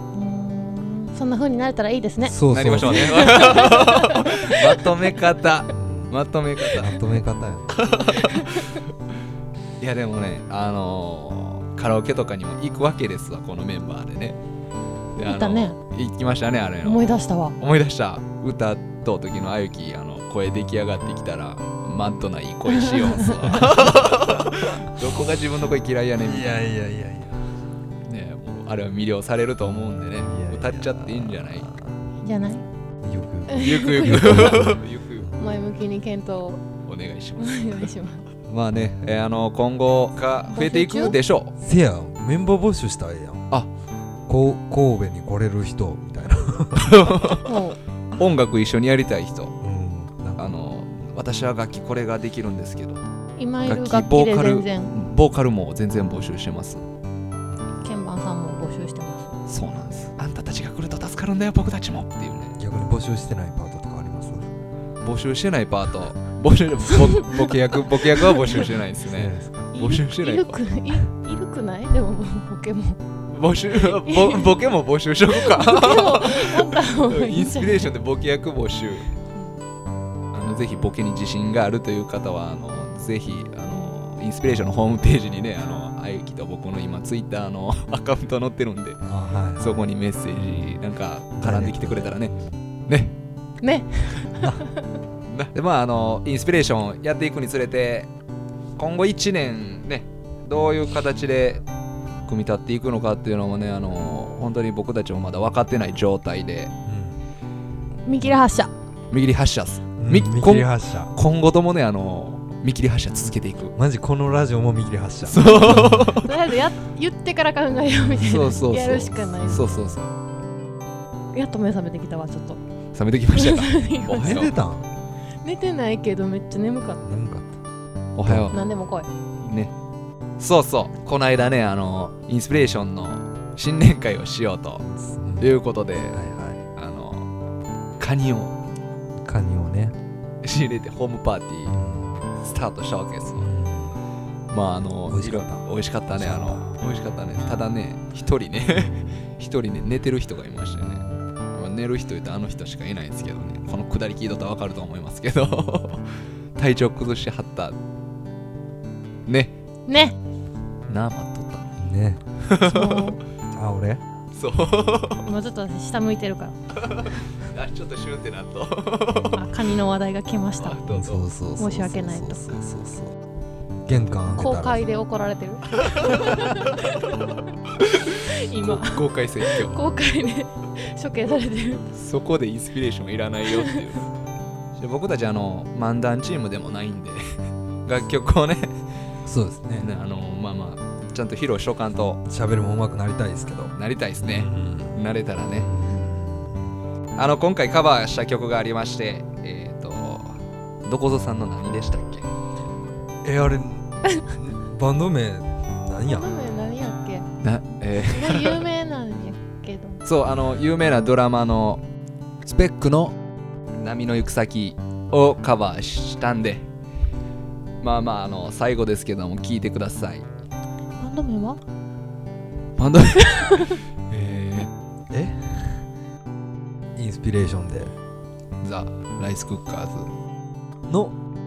んそんな風になれたらいいですねそううなそりうま しょうねまとめ方うんままとめ方とめ方やねいやでもねあのーカラオケとかにも行くわけですわこのメンバーでねであの行ったね行きましたねあれの思い出したわ思い出した歌っとう時のあゆきあの声出来上がってきたらマッドないい声しよう さどこが自分の声嫌いやねんみたいいやいやいやなねもうあれは魅了されると思うんでねいやいや歌っちゃっていいんじゃないじゃないよくゆくゆくゆくゆく前向きに検討を お願いしおます願いしますまあね、えーあの今後が増えていくでしょうせやメンバー募集したらええやんあこ神戸に来れる人みたいな もう音楽一緒にやりたい人うんなんかあの私は楽器これができるんですけど今いる楽器楽ボ器ーでカル全然ボーカルも全然募集してます鍵盤さんも募集してまそうなんですあんたたちが来ると助かるんだよ僕たちもっていうね逆に募集してないパートとかありますね募集してないパート募集ぼ ボケ役ボケ役は募集してないです ねす募集してないいるくいいるく ないでもボケも募集ぼボケも募集しとくかでもあった方がいイいンんじスゃピないレーションでボケ役募集あのぜひボケに自信があるという方はあのぜひあのインスピレーションのホームページにねあのあゆきと僕の今ツイッターの アカウント載ってるんであはいそこにメッセージなんか絡んできてくれたらねねねなでまああのインスピレーションやっていくにつれて今後1年ねどういう形で組み立っていくのかっていうのもねあの本当に僕たちもまだ分かってない状態で見切り発車見切り発車っすうんみ見切り発車今後ともねあの見切り発車続けていくマジこのラジオも見切り発車そうとりあえずや言ってから考えようみたいなそうそうそうやるしかないそうそうそうやっと目覚めてきたわちょっと冷めてきましたか お は寝よてうたん寝てないけどめっちゃ眠かっ眠かったおはよた何でも来いうねそうそうこの間ねあのインスピレーションの新年会をしようとうんいうことではいはあのカニをいカニをね仕入れてホームパーテうィんースタートしたわけですようんまああの美味しかったいろいろ美味しかったねあの美美味しかったねただね一人ね 一人ね寝てる人がいましたよねまあ寝る人言うとあの人しかいないんですけどねこの下り聞いとったらわかると思いますけど 体調崩してはったね ねなあ待っとったねねもあ俺そう あうもうちょっと私下向いてるからちょっとシュンってなっとあカニの話題が来ましたあどうぞそうそうそう申し訳ないとそうそうそう玄関開け公たら開で怒られてる 今こ公開説教公開で処刑されて るそこでインスピレーションいらないよっていうで僕たちあの漫談チームでもないんで 楽曲をねそうですねねあのまあまあちゃんと披露しとかんと喋るも上手くなりたいですけどなりたいですうねんなれたらねあの今回カバーした曲がありましてえっ、とどこぞさんの何でしたっけえあれバンド名なんやこの前何やっけな、え が有名なんやけー どそうあの有名なドラマのスペックの「波の行く先」をカバーしたんでまあまああの最後ですけども聞いてくださいバンド名はバンド ええインスピレーションでーザ・ライスクッカーの